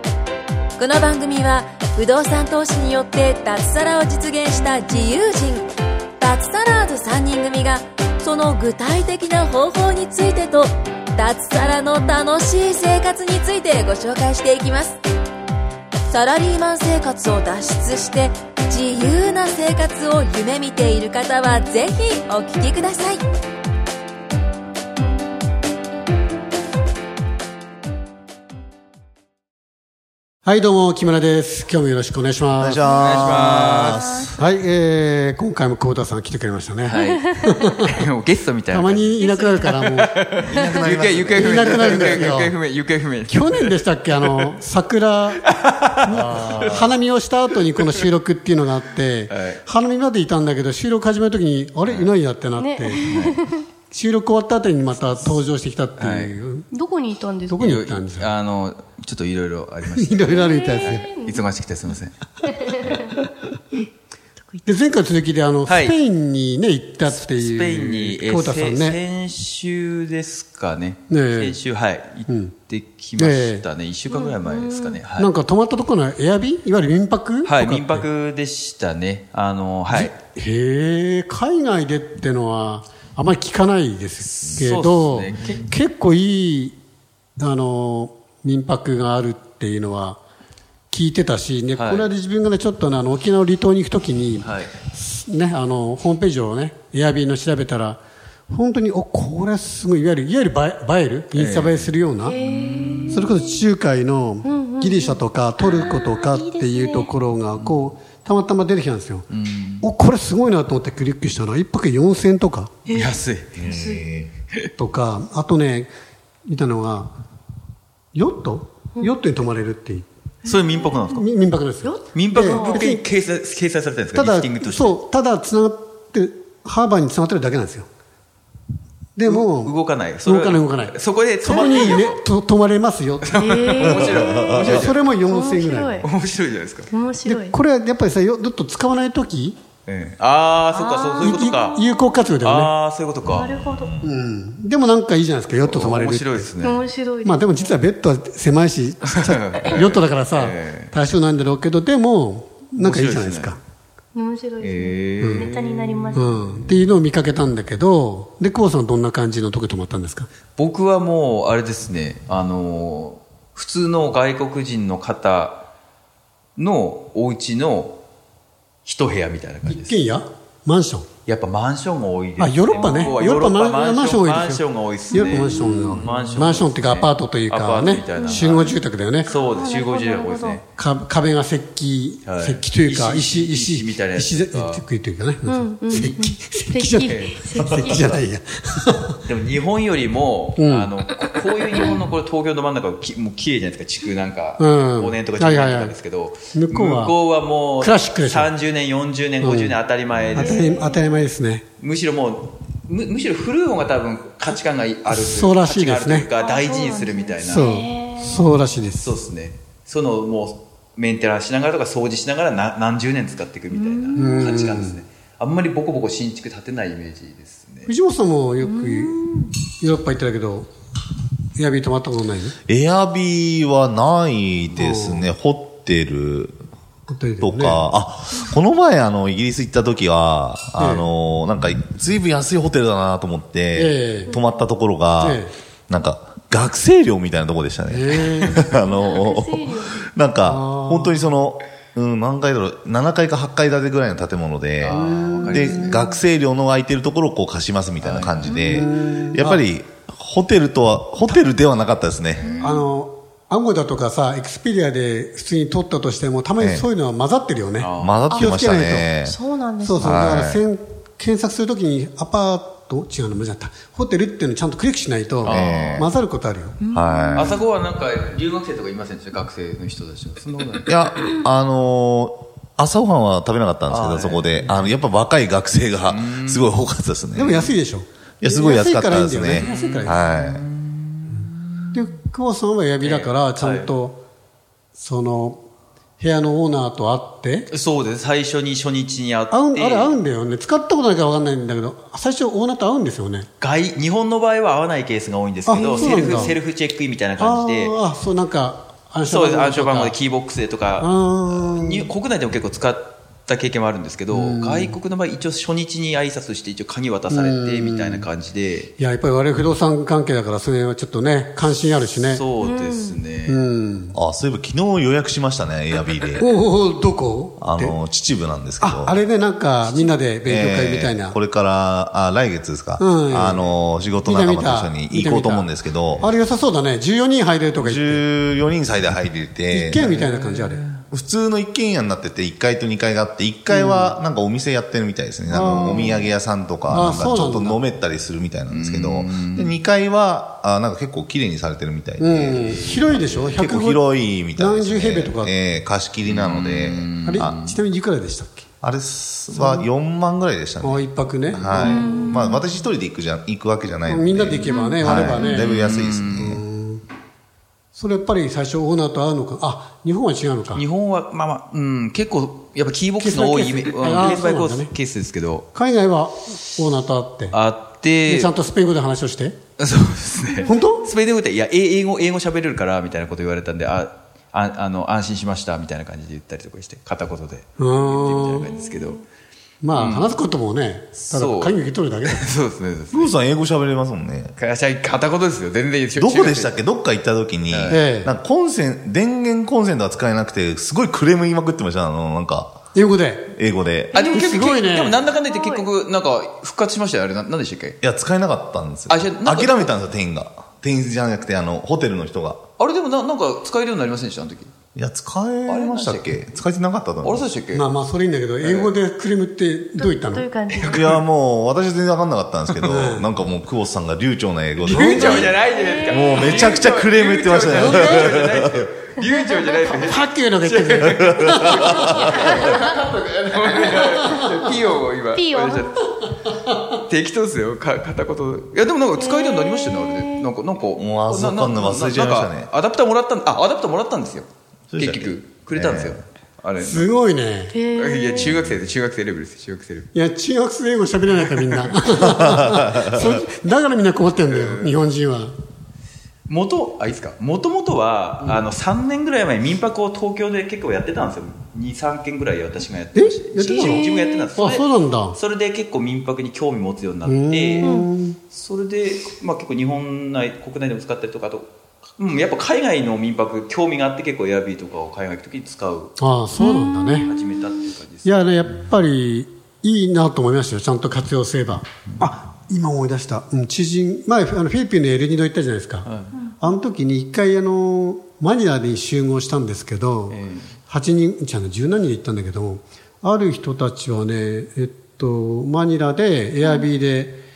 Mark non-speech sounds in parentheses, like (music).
この番組は不動産投資によって脱サラを実現した自由人脱サラーズ3人組がその具体的な方法についてと脱サラの楽しい生活についてご紹介していきますサラリーマン生活を脱出して自由な生活を夢見ている方はぜひお聞きくださいはい、どうも、木村です。今日もよろしくお願いしお願まいしす。ます。はい、えー、今回も久保田さん来てくれましたね。はい。 (laughs) もうゲストみたいな。たまにいなくなるから、も (laughs) う、いなくなり行方ますね行方不明。いなくなるんですよ行方不明。行方不明。去年でしたっけ、あの、桜、花見をした後にこの収録っていうのがあって、はい花見までいたんだけど、収録始めるときに、あれ、いないやってなって、収録終わった後にまた登場してきたっていう、どこにいたんですどかこに行ったんですかあのちょっといろいろありましいろいろ歩いたやつで。た。忙しくてすみません。で前回の続きであの、はいスペインにね行ったっていうスペインに、え久保田さんせね先週ですかね。ねえ先週はい行ってきましたね。一、週間ぐらい前ですかね。はいなんか泊まったところのエアビーいわゆる民泊はいとか民泊でしたね。あのはい。へえ海外でってのはあまり聞かないですけど、そうですね結構いいあの民泊があるっていうのは聞いてたし、ねはいこれは自分がねちょっとねあの沖縄の離島に行くときに、はい。ね、あのホームページをねエアビーの調べたら本当におこれすごいいわゆるいわゆる映え映えるインスタ映えするような、それこそ地中海のギリシャとかトルコとかっていうところがこうたまたま出てきたんですよ、おこれすごいなと思ってクリックしたら1泊4000とか安い。とかあとね見たのがヨットヨットに泊まれるっていうそれ民泊なんですか。み民泊ですよ民泊で物件に掲載掲載されてるんですか。たリフだティングとして。そうただつながってハーバーにつながってるだけなんですよでも動かない。そ動れはかない動かないそこでそ泊まこっにていいよ。ねと泊まれます (laughs) よ面白それも4000円ぐらい面白い面白いじゃないですか。面白でいこれはやっぱりさよちょっと使わない時ええああ、そっか、そうそういうことか。有効活用だよねああ、そういうことかな。るほどうんでもなんかいいじゃないですかヨット泊まれるって面白いですね。面白いまあでも実はベッドは狭い (laughs) しヨットだからさえ対象なんだろうけどでもなんかいいじゃないですか面白いですねええネタになりまうすんっていうのを見かけたんだけどで久保さんはどんな感じのとこ泊まったんですか僕はもう、あれですね、あのー普通の外国人の方のお家の一部屋みたいな感じで一す。軒家マンションやっぱマンションが多いです、あヨーロッパね向こうはヨヨーーロロッッパパママンンシショョンン多いですよマンションが多いよくですね。マンションがマンションマンションっていうかアパートというアかパートみたいねな集合住宅だよねそうです、集合住宅が多いですね。か壁が石器、はい石器というか石石石石みたいなやつ石とか石というかね、石器石器石じゃ器ない石器じゃないやでも日本よりも、うんあのここういう日本のこれ東京ど真ん中はきもう綺麗じゃないですか地区なんか、うん5年とか10年とかですけど、向こうはもうクラシックでしょ30年40年50年当たり前当です、たり当たり前ですねむしろもうむむしろ古い方が多分価値観があるというかそうらしいですね価値があるというか大事にするみたいなそうそうらしいですそうですねそのもうメンテナンスしながらとか掃除しながらな何十年使っていくみたいな価値観ですねあんまりボコボコ新築建てないイメージですね藤本さんもよくヨーロッパ行ってたけどエアビー泊まったことないねエアビーはないですね。ホテルホテルでともか、ねあ、この前あの、イギリス行った時は、あの、なんか、ずいぶん安いホテルだなと思って、ええ泊まったところが、えなんか、学生寮みたいなとこでしたね。え (laughs) あの、なんか、本当にその、うん、何階だろう、7階か8階建てぐらいの建物で、で、学生寮の空いてるところをこう貸しますみたいな感じで、やっぱり、ホテルとは、ホテルではなかったですね。あのアゴダとかさエクスペリアで普通に取ったとしてもたまにそういうのは混ざってるよね、混ざってましたね。そうなんですそうそう、はいだからせん検索するときにアパート違うの無理だったホテルっていうのをちゃんとクリックしないとええ混ざることあるよ、はあそこはなんか留学生とかいませんでした学生の人たちはそんなことないい。いや、あのー朝ごはんは食べなかったんですけあど、ーそこで。あの、やっぱ若い学生が、すごい多かったですね。でも安いでしょいいや、すごい安かったですね。安いからいいんだよね安いからいいはで久保さんはエアビだからちゃんと、その部屋のオーナーと会ってそうです最初に初日に会って合うんあれ合うんだよね使ったことないから分かんないんだけど最初オーナーと合うんですよね外日本の場合は合わないケースが多いんですけあどそうなセんルだフセルフチェックインみたいな感じであーあそうなんか暗そうです暗証番号でいキーボックスでとかあーに国内でも結構使った経験もあるんですけど外国の場合一応初日に挨拶して一応鍵渡されてみたいな感じでいややっぱり我々不動産関係だからそれはちょっとね関心あるしねそうですね、うんあそういえば昨日予約しましたねエアビーでおうおうどこあの秩父なんですけどああれでなんかみんなで勉強会みたいな、えーこれからあ来月ですか、うんあの仕事見た仲見間たと一緒に行こうと思うんですけどあれ良さそうだね14人入れるとか言って14人最大入ってて一軒みたいな感じあれ普通の一軒家になってて1階と2階があって1階はなんかお店やってるみたいですね、なんかお土産屋さんとかあなーんかちそうなょんっだと飲めたりするみたいなんですけどで2階はあなんか結構綺麗にされてるみたいで、うん広いでしょ結構広いみたいです、何十ね、平米とかえー貸し切りなのであれあちなみにいくらでしたっけあれは4万ぐらいでしたねあ一泊ね、はいまあ、私一人で行くじゃ行くわけじゃないのでみんなで行けばね、割ればはい、だいぶね、安いですねそれやっぱり最初オーナーと会うのかあ日本は違うのか日本は、まあまあ、うん、結構、やっぱキーボックスが多いイメーケージ、うスんバイケケースあーースバイケーそうなんだスねケースですけど、海外はオーナーと会ってあっでて、ちそゃんうとスペイン語で話をしてですね。本当スペイン語で、いや、英英語、英語喋れるから、みたいなこと言われたんで、あ、ああの、安心しました、みたいな感じで言ったりとかして、片言で言ってみたいな感じですけど、 (laughs) まあ話すこともねただそう会議受け取るだけだそうですね、そうですプね。ーさん英語喋れますもんね会社、片言ですよ、全然。どこでした中っけどっか行った時に、ええなんかコンセン、電源コンセントは使えなくて、すごいクレーム言いまくってました、あの、なんか、英語で英語で。学生あ、でも結す局、ごいねでもなんだかんだ言って結局、なんか、復活しましたよ、あれ、ななんでしたっけいや、使えなかったんですよ。あじゃあなんか諦めたんですよ、店員が。店員じゃなくて、あの、ホテルの人が。あれでもな、なんか、使えるようになりませんでした、あの時。いや、使えましたっあれけ使えてなかったとあ思れいそうまでしたっけまあまあそれいいんだけど英語でクレームってどう言ったのどういう感じですす。いや、もう、私全然わかんなかったんですけど、なんかもう、久保田さんが流暢な英語で。流暢じゃないじゃないですか。もうめちゃくちゃクレーム言ってましたね。流暢じゃないですよ。パッキューのが言ってるピオを今。ピオあれじゃ適当ですよ、か片言。いや、でもなんか使えるようになりましたよね、あれで。なんか、なんか。うあそっかな忘れちゃいましたねなんかアダプターもらったん、あ、アダプターもらったんですよ。そうでし結たっけ局、くれたんですよえ。あれ。すごいねいや、中学生で、中学生レベルです、中学生レベル。いや中学生英語喋れないからみん (laughs) なそうだからみんな困ってるんだよ日本人は元、あ、いいですか。元々は、あの、3年ぐらい前に民泊を東京で結構やってたんですよ。2、3件ぐらい私がやってましえた。やってたの自分自分がやってたんですあそうなんだそれで結構民泊に興味持つようになってそれで、まあ、結構日本内国内でも使ったりとかあと、うん、やっぱ海外の民泊興味があって結構 Airb とかを海外行く時に使うああそうなんだね始めたっていう感じですいやね、やっぱりいいなと思いましたよ、ちゃんと活用すれば。あ今思い出した、うん、知人、前、あのフィリピンのエルニド行ったじゃないですか、あの時に一回あの、マニラに集合したんですけど、八8人、じゃあね、十何人で行ったんだけど、ある人たちはね、えっと、マニラで、エアビーで、